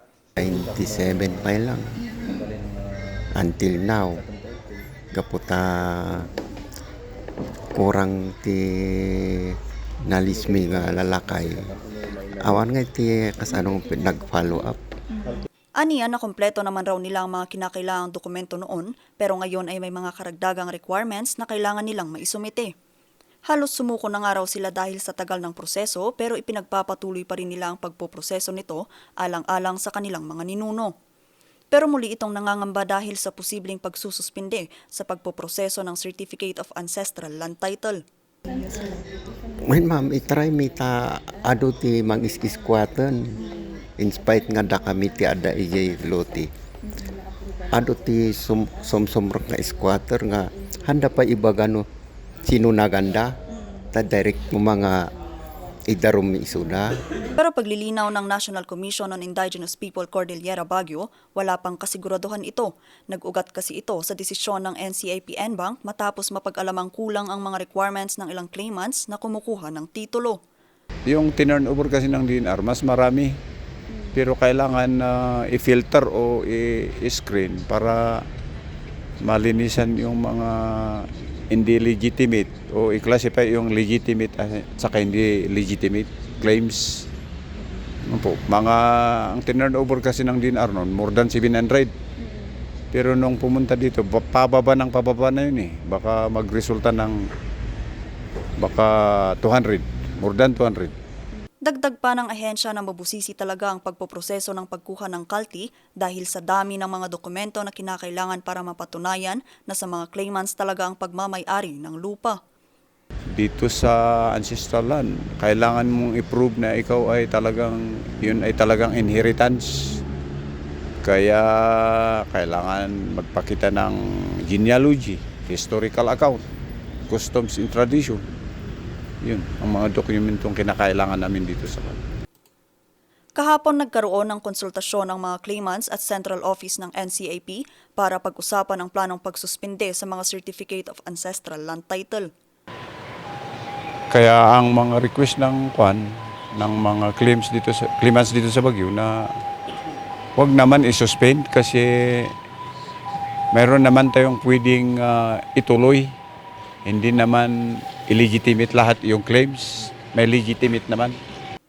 97 pa lang. Until now. Kaputa kurang ti nalismi nga lalakay. Awan nga ti kasanong nag-follow up. Aniya na kompleto naman raw nila ang mga kinakailangang dokumento noon pero ngayon ay may mga karagdagang requirements na kailangan nilang maisumite. Halos sumuko na nga raw sila dahil sa tagal ng proseso pero ipinagpapatuloy pa rin nila ang pagpoproseso nito alang-alang sa kanilang mga ninuno. Pero muli itong nangangamba dahil sa posibleng pagsususpinde sa pagpoproseso ng Certificate of Ancestral Land Title. Ngayon ma'am, itry mi ta ado ti mag-iskiskwatan. In spite nga da kami ti ada ijay loti. Ado ti sum sumsumrok nga squatter nga handa pa iba gano sino naganda ta direct mga idarum mi isuda. Pero paglilinaw ng National Commission on Indigenous People Cordillera Baguio, wala pang kasiguraduhan ito. Nag-ugat kasi ito sa desisyon ng NCAP Bank matapos mapag-alamang kulang ang mga requirements ng ilang claimants na kumukuha ng titulo. Yung tinurn over kasi ng DNR, mas marami. Pero kailangan na i-filter o i-screen para malinisan yung mga hindi legitimate o i-classify yung legitimate at saka hindi legitimate claims. Ano po, mga ang tinurn over kasi ng DNR noon, more than 700. Pero nung pumunta dito, ba- pababa ng pababa na yun eh. Baka magresulta ng baka 200, more than 200. Dagdag pa ng ahensya na mabusisi talaga ang pagpoproseso ng pagkuha ng kalti dahil sa dami ng mga dokumento na kinakailangan para mapatunayan na sa mga claimants talaga ang pagmamay-ari ng lupa. dito sa ancestral land, kailangan mong i-prove na ikaw ay talagang, yun ay talagang inheritance. Kaya kailangan magpakita ng genealogy, historical account, customs and tradition. Yun, ang mga dokumentong kinakailangan namin dito sa land. Kahapon nagkaroon ng konsultasyon ng mga claimants at central office ng NCAP para pag-usapan ang planong pagsuspinde sa mga Certificate of Ancestral Land Title. Kaya ang mga request ng kwan ng mga claims dito sa claimants dito sa Baguio na wag naman i-suspend kasi meron naman tayong pwedeng ah, ituloy. Hindi naman illegitimate lahat yung claims. May legitimate naman.